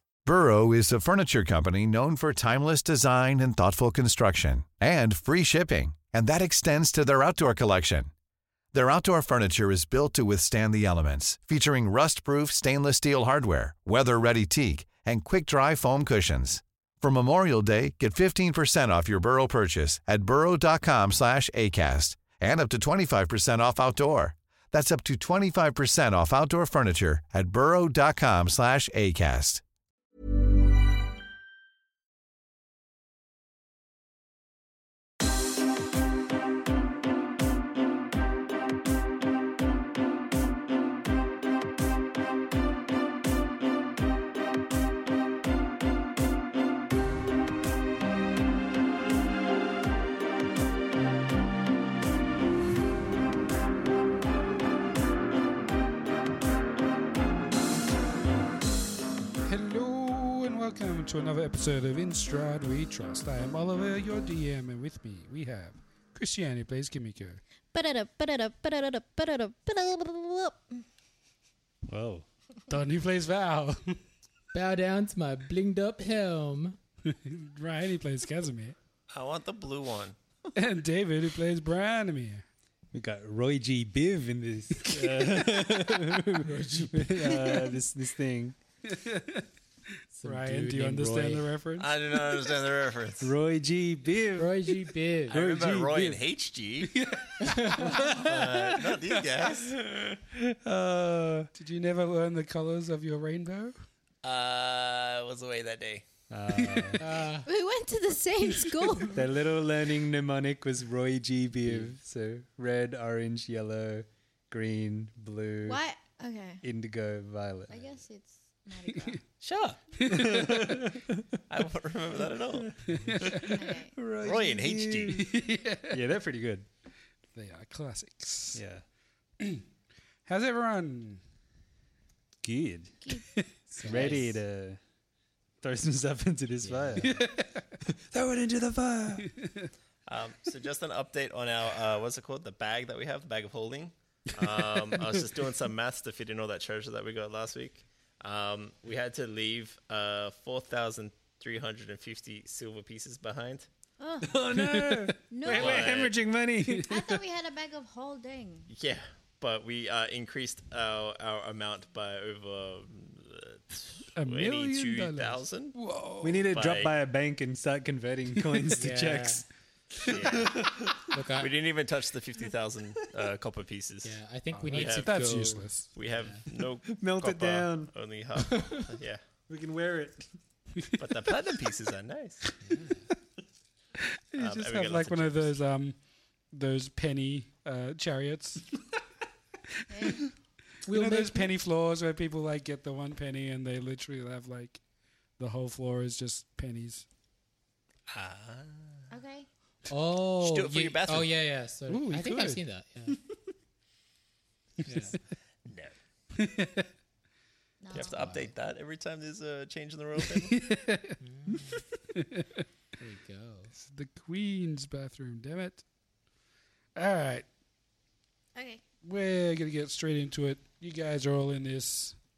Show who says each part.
Speaker 1: Burrow is a furniture company known for timeless design and thoughtful construction, and free shipping, and that extends to their outdoor collection. Their outdoor furniture is built to withstand the elements, featuring rust-proof stainless steel hardware, weather-ready teak, and quick-dry foam cushions. For Memorial Day, get 15% off your Burrow purchase at burrow.com slash ACAST and up to 25% off outdoor. That's up to 25% off outdoor furniture at burrow.com slash ACAST.
Speaker 2: Hello and welcome to another episode of In Stride We Trust. I am Oliver, your DM, and with me we have Christiane who plays Kimiko.
Speaker 3: Ba-da-da, ba-da-da, ba-da-da, ba-da-da, ba-da-da.
Speaker 2: Whoa. Don who plays Val.
Speaker 4: Bow down to my blinged up helm.
Speaker 2: Ryan who plays Casimir.
Speaker 5: I want the blue one.
Speaker 2: And David who plays Branimir.
Speaker 6: We got Roy G. Biv in this uh, uh, this this thing. Some
Speaker 2: Ryan,
Speaker 6: dude
Speaker 2: do you
Speaker 6: named
Speaker 2: understand
Speaker 6: Roy.
Speaker 2: the reference?
Speaker 5: I do not understand the reference.
Speaker 6: Roy G. Biv?
Speaker 4: Roy G. Biv.
Speaker 5: I remember
Speaker 6: G,
Speaker 5: Roy
Speaker 6: yeah.
Speaker 5: and HG. but Uh, not these guys.
Speaker 6: Uh,
Speaker 2: Did you never learn the colors of your rainbow?
Speaker 5: Uh, I was away that day.
Speaker 3: We went to the same school.
Speaker 6: that little learning mnemonic was Roy G. Biv. So red, orange, yellow, green, blue,
Speaker 3: Why? Okay.
Speaker 6: indigo, violet.
Speaker 3: I guess it's Mardi Gras.
Speaker 5: Sure. I won't remember that at all.
Speaker 3: Okay.
Speaker 5: Roy and HG.
Speaker 6: Biv. yeah, they're pretty good.
Speaker 2: They are classics.
Speaker 6: Yeah.
Speaker 2: How's everyone?
Speaker 6: Good. Ready to throw some stuff into this fire. throw it into the fire.
Speaker 5: Um, so just an update on our uh, what's it called? The bag that we have, the bag of holding. Um, I was just doing some maths to fit in all that treasure that we got last week. Um, we had to leave uh, four thousand three hundred and fifty silver pieces behind.
Speaker 6: Oh no!
Speaker 3: No,
Speaker 6: We're hemorrhaging money.
Speaker 3: I thought we had a bag of holding.
Speaker 5: Yeah, but we uh, increased our, our amount by over uh,
Speaker 2: A million
Speaker 5: twenty-two
Speaker 2: dollars.
Speaker 5: thousand.
Speaker 6: We need to drop
Speaker 5: Like-
Speaker 6: by a bank and start converting coins to
Speaker 4: Yeah.
Speaker 6: checks.
Speaker 4: Look,
Speaker 5: We
Speaker 4: I,
Speaker 5: didn't even touch the fifty thousand uh, copper pieces.
Speaker 4: yeah, I think we need
Speaker 5: Oh, yeah.
Speaker 4: to
Speaker 2: That's
Speaker 4: go.
Speaker 2: useless.
Speaker 5: We have no
Speaker 6: Melt it
Speaker 5: copper,
Speaker 6: down.
Speaker 5: Only half. yeah,
Speaker 6: We can wear it.
Speaker 5: but the platinum pieces are nice.
Speaker 2: You
Speaker 5: Um,
Speaker 2: just
Speaker 5: and we
Speaker 2: have
Speaker 5: get
Speaker 2: like
Speaker 5: lots of
Speaker 2: one of those um, those penny uh, chariots.
Speaker 4: We'll
Speaker 2: you know those
Speaker 4: make,
Speaker 2: penny floors where people like get the one penny and they literally have like the whole floor is just pennies.
Speaker 5: Ah,
Speaker 3: Okay.
Speaker 4: oh,
Speaker 5: Just do it for
Speaker 4: you-
Speaker 5: your bathroom.
Speaker 4: Oh yeah, yeah. So
Speaker 2: Ooh,
Speaker 4: I
Speaker 2: you
Speaker 4: think
Speaker 2: could.
Speaker 4: I've seen that. Yeah.
Speaker 5: No.
Speaker 3: No.
Speaker 5: You have to update that every time there's a change in the royal family.
Speaker 4: There you go.
Speaker 2: It's the queen's bathroom, damn it. All right,
Speaker 3: Okay.
Speaker 2: we're gonna get straight into it. You guys are all in this